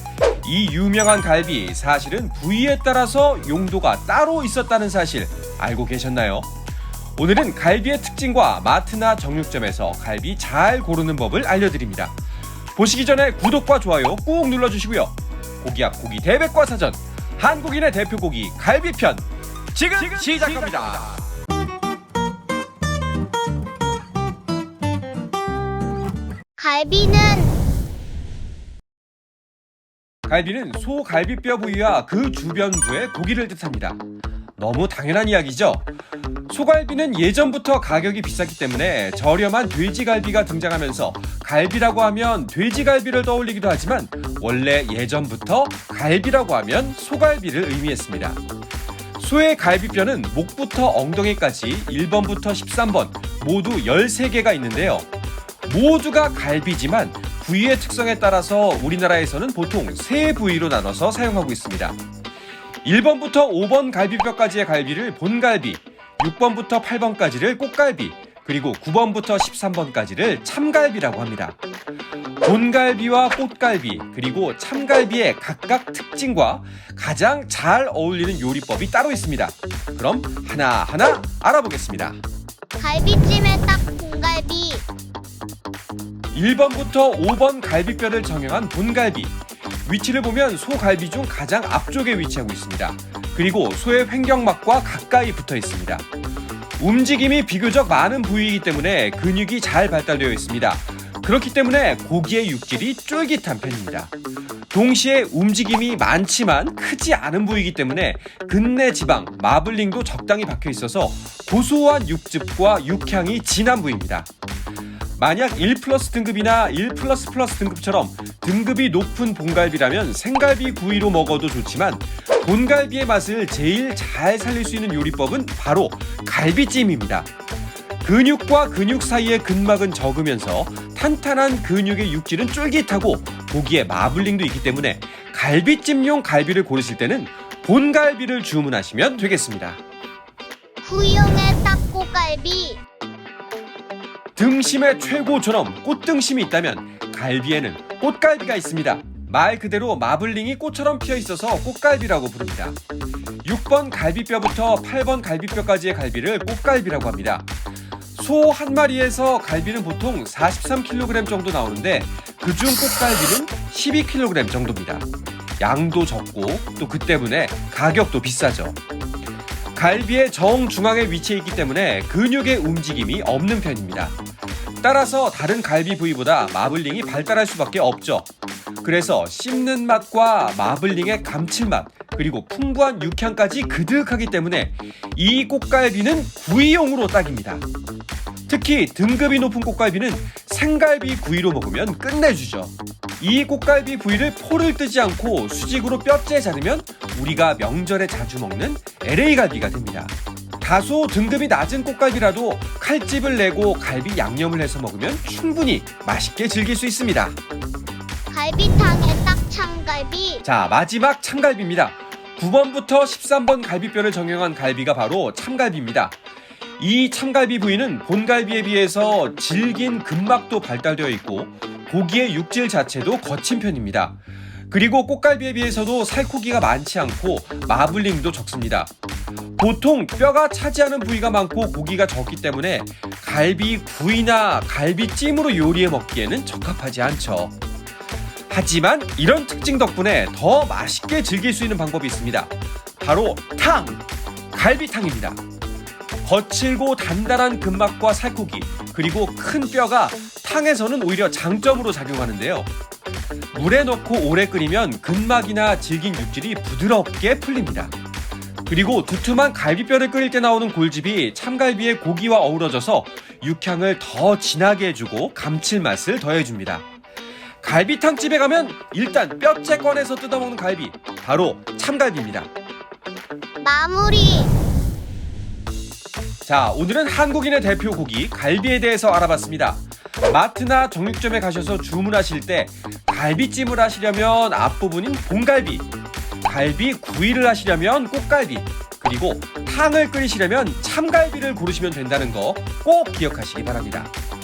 이 유명한 갈비 사실은 부위에 따라서 용도가 따로 있었다는 사실 알고 계셨나요? 오늘은 갈비의 특징과 마트나 정육점에서 갈비 잘 고르는 법을 알려드립니다. 보시기 전에 구독과 좋아요 꾹 눌러주시고요. 고기 앞 고기 대백과 사전 한국인의 대표 고기 갈비편 지금, 시작합니다. 갈비는 갈비는 소 갈비뼈 부위와 그 주변부의 고기를 뜻합니다. 너무 당연한 이야기죠. 소갈비는 예전부터 가격이 비쌌기 때문에 저렴한 돼지갈비가 등장하면서 갈비라고 하면 돼지갈비를 떠올리기도 하지만 원래 예전부터 갈비라고 하면 소갈비를 의미했습니다. 소의 갈비뼈는 목부터 엉덩이까지 1번부터 13번 모두 13개가 있는데요. 모두가 갈비지만 부위의 특성에 따라서 우리나라에서는 보통 세 부위로 나눠서 사용하고 있습니다. 1번부터 5번 갈비뼈까지의 갈비를 본갈비, 6번부터 8번까지를 꽃갈비, 그리고 9번부터 13번까지를 참갈비라고 합니다. 본갈비와 꽃갈비, 그리고 참갈비의 각각 특징과 가장 잘 어울리는 요리법이 따로 있습니다. 그럼 하나하나 알아보겠습니다. 갈비찜에 딱 공갈비 1번부터 5번 갈비뼈를 정형한 본갈비. 위치를 보면 소 갈비 중 가장 앞쪽에 위치하고 있습니다. 그리고 소의 횡격막과 가까이 붙어 있습니다. 움직임이 비교적 많은 부위이기 때문에 근육이 잘 발달되어 있습니다. 그렇기 때문에 고기의 육질이 쫄깃한 편입니다. 동시에 움직임이 많지만 크지 않은 부위이기 때문에 근내 지방, 마블링도 적당히 박혀 있어서 고소한 육즙과 육향이 진한 부위입니다. 만약 1 플러스 등급이나 1 플러스 플러스 등급처럼 등급이 높은 본갈비라면 생갈비 구이로 먹어도 좋지만 본갈비의 맛을 제일 잘 살릴 수 있는 요리법은 바로 갈비찜입니다. 근육과 근육 사이의 근막은 적으면서 탄탄한 근육의 육질은 쫄깃하고 고기에 마블링도 있기 때문에 갈비찜용 갈비를 고르실 때는 본갈비를 주문하시면 되겠습니다. 후용의 딱고갈비 등심의 최고처럼 꽃등심이 있다면 갈비에는 꽃갈비가 있습니다. 말 그대로 마블링이 꽃처럼 피어 있어서 꽃갈비라고 부릅니다. 6번 갈비뼈부터 8번 갈비뼈까지의 갈비를 꽃갈비라고 합니다. 소 한 마리에서 갈비는 보통 43kg 정도 나오는데 그중 꽃갈비는 12kg 정도입니다. 양도 적고 또 그 때문에 가격도 비싸죠. 갈비의 정중앙에 위치해 있기 때문에 근육의 움직임이 없는 편입니다. 따라서 다른 갈비 부위보다 마블링이 발달할 수밖에 없죠. 그래서 씹는 맛과 마블링의 감칠맛 그리고 풍부한 육향까지 그득하기 때문에 이 꽃갈비는 구이용으로 딱입니다. 특히 등급이 높은 꽃갈비는 생갈비 구이로 먹으면 끝내주죠. 이 꽃갈비 부위를 포를 뜨지 않고 수직으로 뼈째 자르면 우리가 명절에 자주 먹는 LA 갈비가 됩니다. 다소 등급이 낮은 꽃갈비라도 칼집을 내고 갈비 양념을 해서 먹으면 충분히 맛있게 즐길 수 있습니다. 갈비탕에 딱 참갈비 자, 마지막 참갈비입니다. 9번부터 13번 갈비뼈를 정형한 갈비가 바로 참갈비입니다. 이 참갈비 부위는 본갈비에 비해서 질긴 근막도 발달되어 있고 고기의 육질 자체도 거친 편입니다. 그리고 꽃갈비에 비해서도 살코기가 많지 않고 마블링도 적습니다. 보통 뼈가 차지하는 부위가 많고 고기가 적기 때문에 갈비 구이나 갈비찜으로 요리해 먹기에는 적합하지 않죠. 하지만 이런 특징 덕분에 더 맛있게 즐길 수 있는 방법이 있습니다. 바로 탕! 갈비탕입니다. 거칠고 단단한 근막과 살코기, 그리고 큰 뼈가 탕에서는 오히려 장점으로 작용하는데요. 물에 넣고 오래 끓이면 근막이나 질긴 육질이 부드럽게 풀립니다. 그리고 두툼한 갈비뼈를 끓일 때 나오는 골집이 참갈비의 고기와 어우러져서 육향을 더 진하게 해주고 감칠맛을 더해줍니다. 갈비탕집에 가면 일단 뼈째 꺼내서 뜯어먹는 갈비 바로 참갈비입니다. 마무리 자 오늘은 한국인의 대표 고기 갈비에 대해서 알아봤습니다. 마트나 정육점에 가셔서 주문하실 때 갈비찜을 하시려면 앞부분인 본갈비, 갈비 구이를 하시려면 꽃갈비, 그리고 탕을 끓이시려면 참갈비를 고르시면 된다는 거 꼭 기억하시기 바랍니다.